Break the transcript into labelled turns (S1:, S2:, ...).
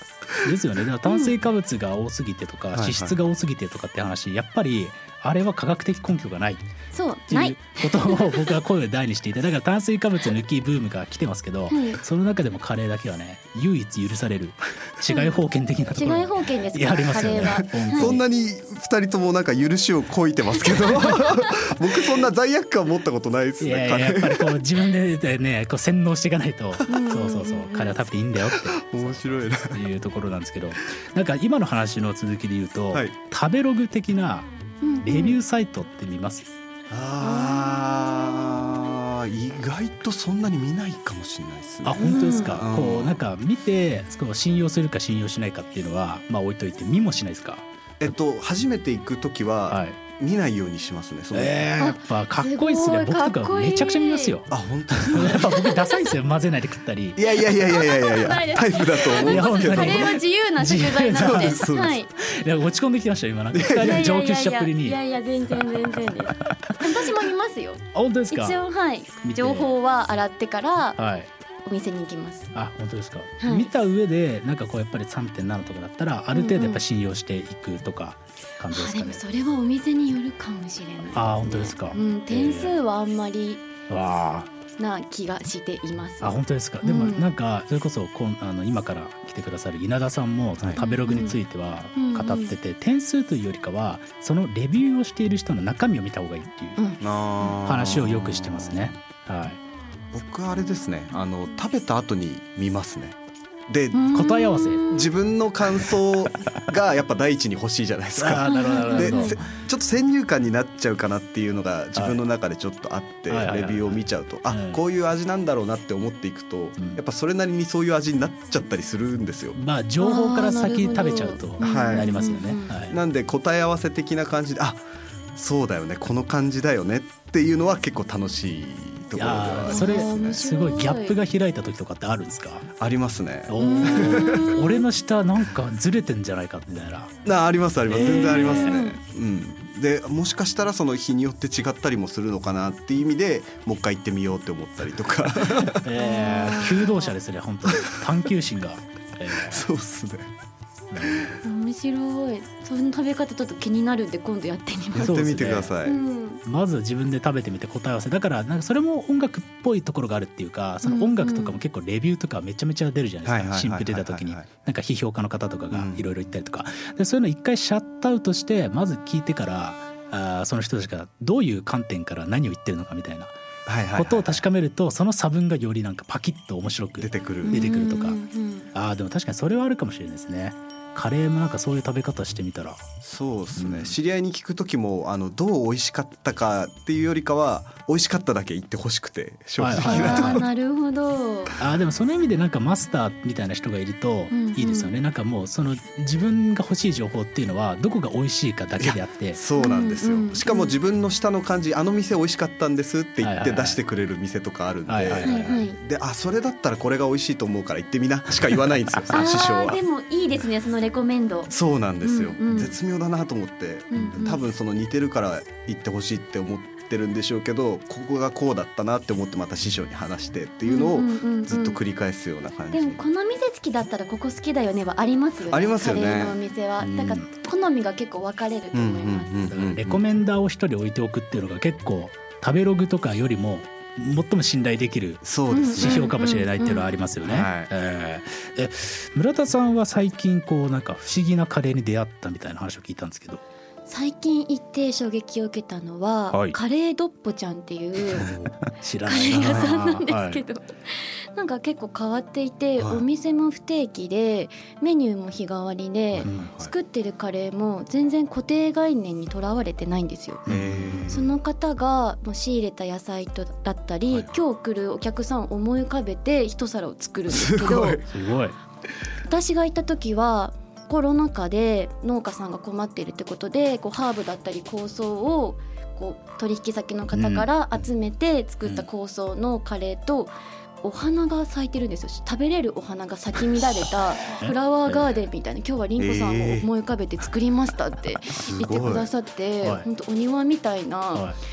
S1: ですよね。だから炭水化物が多すぎてとか
S2: はいはい
S1: 脂質が多すぎてとかって話、やっぱりあれは科学的根拠がないって。
S3: そうないいう
S1: ことを僕は声を大にしていて、だから炭水化物抜きブームが来てますけど、
S3: はい
S1: その中でもカレーだけはね、唯一許される違い保険的なと
S3: 違
S1: ころ
S3: い
S1: に。
S3: 方形です
S1: いや
S3: か
S1: あり
S3: ら、
S1: ま
S3: カ
S1: すよ
S3: レ
S1: ね
S3: ーは。
S2: そんな
S3: は
S2: に2人ともなんか許しをこいてます けど僕そんな罪悪感持ったことないです
S1: いや
S2: ね
S1: い
S2: カ
S1: やや
S2: レ
S1: っ
S2: ー
S1: ぱりこう自分でねこう洗脳していかない と
S3: ん
S1: そうそうそうカレーは食べていいんだよっ
S2: 面白いな
S1: ていうところなんですけどなんか今の話の続きで言うと、
S2: はい
S1: 食べログ的ない
S3: うん
S1: レビューサイトって見ます、
S2: あー意外とそんなに見ないかもしれないですね
S1: あ本当ですか、
S2: うん
S1: こうなんか見てこう信用するか信用しないかっていうのはまあ置いといて見もしないですか
S2: えっと初めて行く時
S1: は
S2: はい見ないようにしますねその
S1: えー、やっぱかっこいいっすね
S3: すごい
S1: 僕と
S3: かっ
S1: か
S3: こいい
S1: めちゃくちゃ見ますよ
S2: あ本当です か
S1: やっぱ僕ダサいんですよ混ぜないで食ったり
S2: いやいやいやいやいやいやい
S3: そんなことないで
S2: や
S3: す
S2: タイプだと思
S3: い。
S1: や
S2: うん
S3: な
S2: で
S3: ん
S2: すけど
S3: かカ
S1: 本
S3: レーは自由な食材なので、
S2: 自由
S3: はい。
S1: いや落ち込んできてましたよ今なんか2人の上級者っぷり
S3: い
S1: に
S3: やいやいや全然全然です。私も見ますよ。
S1: あ本当です
S3: 一
S1: か
S3: 応はい
S1: 見。て
S3: 情報は洗ってから
S1: はい
S3: お店に行きます。
S1: あ本当ですか、
S3: い
S1: 見た上でなんかこうやっぱり3.7とかだったらある程度やっぱ信用していくとか感じで
S3: あ
S1: す
S3: で
S1: か
S3: も
S1: ね、
S3: それはお店によるかもしれないですね。
S1: あ本当ですか
S3: うん点数はあんまり
S1: わあ
S3: な気がしています。
S1: あ本当ですか、でも
S3: うん
S1: なんかそれこそこんあの今から来てくださる稲田さんもその食べログについては
S3: うん
S1: 語ってて、点数というよりかはそのレビューをしている人の中身を見た方がいいっていう
S2: あー
S1: 話をよくしてますね。はい
S2: 僕はあれですねあの食べた後に見ますねで
S3: うん
S1: 答え合わせ
S3: うん
S2: 自分の感想がやっぱ第一に欲しいじゃないですか
S1: ーなるほどな
S2: で
S1: るほど
S2: せちょっと先入観になっちゃうかなっていうのが自分の中でちょっとあってレ
S1: はいはいはいはい
S2: ビューを見ちゃうとあ
S1: うん
S2: こういう味なんだろうなって思っていくと
S1: ん
S2: やっぱそれなりにそういう味になっちゃったりするんですよ。
S1: まあ情報から先
S3: あー
S1: 食
S3: な
S1: べ
S3: るほど
S1: ちゃうと
S2: はい
S1: なりますよね。
S3: うん
S1: はい
S2: なんで答え合わせ的な感じであそうだよねこの感じだよねっていうのは結構楽しい
S1: い
S2: ところでは
S1: や
S2: あ
S1: ー
S2: り
S1: それ
S3: あー面白い
S1: すごいギャップが開いた時とかってあるんですか
S2: ありますね。
S1: お
S3: う
S1: ー
S3: ん
S1: 俺の下なんかずれてんじゃないかみたいな
S2: なありますあります全
S1: えー
S2: 然ありますね。うん、でもしかしたらその日によって違ったりもするのかなっていう意味でもう一回行ってみようって思ったり とか
S1: えー求道者ですね本当に探求心が、えー
S2: そうっすね
S3: 面白い。その食べ方ちょっと気になるんで今度やってみま
S2: やっ
S3: す。
S2: てみてください。
S3: うん
S1: まず自分で食べてみて答え合わせだからなんかそれも音楽っぽいところがあるっていうかその音楽とかも結構レビューとかめちゃめちゃ出るじゃないですか
S2: はい
S1: 新
S2: はいはいはいはい
S1: 譜出た時になんか批評家の方とかが
S2: うん
S1: いろいろ言ったりとかでそういうの一回シャットアウトしてまず聞いてからあーその人たちがどういう観点から何を言ってるのかみたいな
S2: はいはいはい
S1: ことを確かめるとその差分がよりなんかパキッと面白く
S2: 出てくる、
S1: 出てくるとか
S3: う んうん
S1: あーでも確かにそれはあるかもしれないですねカレーもなんかそういう食べ方してみたら
S2: そうです
S1: う
S2: ね
S1: ん
S2: 知り合いに聞く時もあのどう美味しかったかっていうよりかは美味しかっただけ言ってほしくて正直
S1: はいはい
S2: なとこ
S3: あーなるほど。
S1: あーでもその意味でなんかマスターみたいな人がいると
S3: うんうん
S1: いいですよね、なんかもうその自分が欲しい情報っていうのはどこが美味しいかだけであって
S2: そうなんですよ、
S3: うんうん
S2: しかも自分の下の感じあの店美味しかったんですって言
S1: はい
S2: っ
S1: はい
S2: て
S1: はい
S2: 出してくれる店とかあるんで、
S1: はいはい
S3: はいはい。
S2: であそれだったらこれが美味しいと思うから行ってみなしか言わないんです よその師匠
S3: ああ
S2: は
S3: で。もいいですねそのレコメンド。
S2: そうなんですよ、
S3: うんうん
S2: 絶妙だなと思って、
S3: うんうん
S2: 多分その似てるから行ってほしいって思ってってるんでしょうけどここがこうだったなって思ってまた師匠に話してっていうのを
S3: んんうんうん
S2: ずっと繰り返すような感じ
S3: でもこの店好きだったらここ好きだよねはありますよね
S2: ありますよね
S3: カレーのお店は
S1: うん
S3: だから好みが結構分かれると
S2: うん
S3: 思います、
S2: うんうんうん
S1: レコメンダーを一人置いておくっていうのが結構食べログとかよりも最も信頼できる
S2: そうで
S3: うん
S2: す
S1: 指
S2: ね
S1: 標かもしれないっていうのはありますよね。
S2: はい
S1: えーえ村田さんは最近こうなんか不思議なカレーに出会ったみたいな話を聞いたんですけど、
S3: 最近行って衝撃を受けたのは、
S1: はい
S3: カレードッポちゃんっていう
S1: 知ら
S3: カ
S1: な
S3: レ
S1: い
S3: ー
S1: な
S3: 屋さんなんですけど、なんか結構変わっていて、
S2: はい
S3: お店も不定期でメニューも日替わりで、
S1: はいうん
S3: 作ってるカレーも全然固定概念にとらわれてないんですよ。
S2: えー
S3: その方がもう仕入れた野菜とだったり、
S2: はいはい
S3: 今日来るお客さんを思い浮かべて一皿を作るんですけ
S2: す
S3: ど
S2: ごい
S1: すごい。
S3: 私が行った時はコロナ禍で農家さんが困っているってことでこうハーブだったり香草をこう取引先の方から集めて作った香草のカレーと、お花が咲いてるんですよ食べれるお花が咲き乱れ たフラワーガーデンみたいな今日はりんこさんを思い浮かべて作りましたって
S2: す
S3: 言って
S2: ご
S3: く
S2: い
S3: ださって
S1: はい
S3: 本当お庭みたいな
S1: はい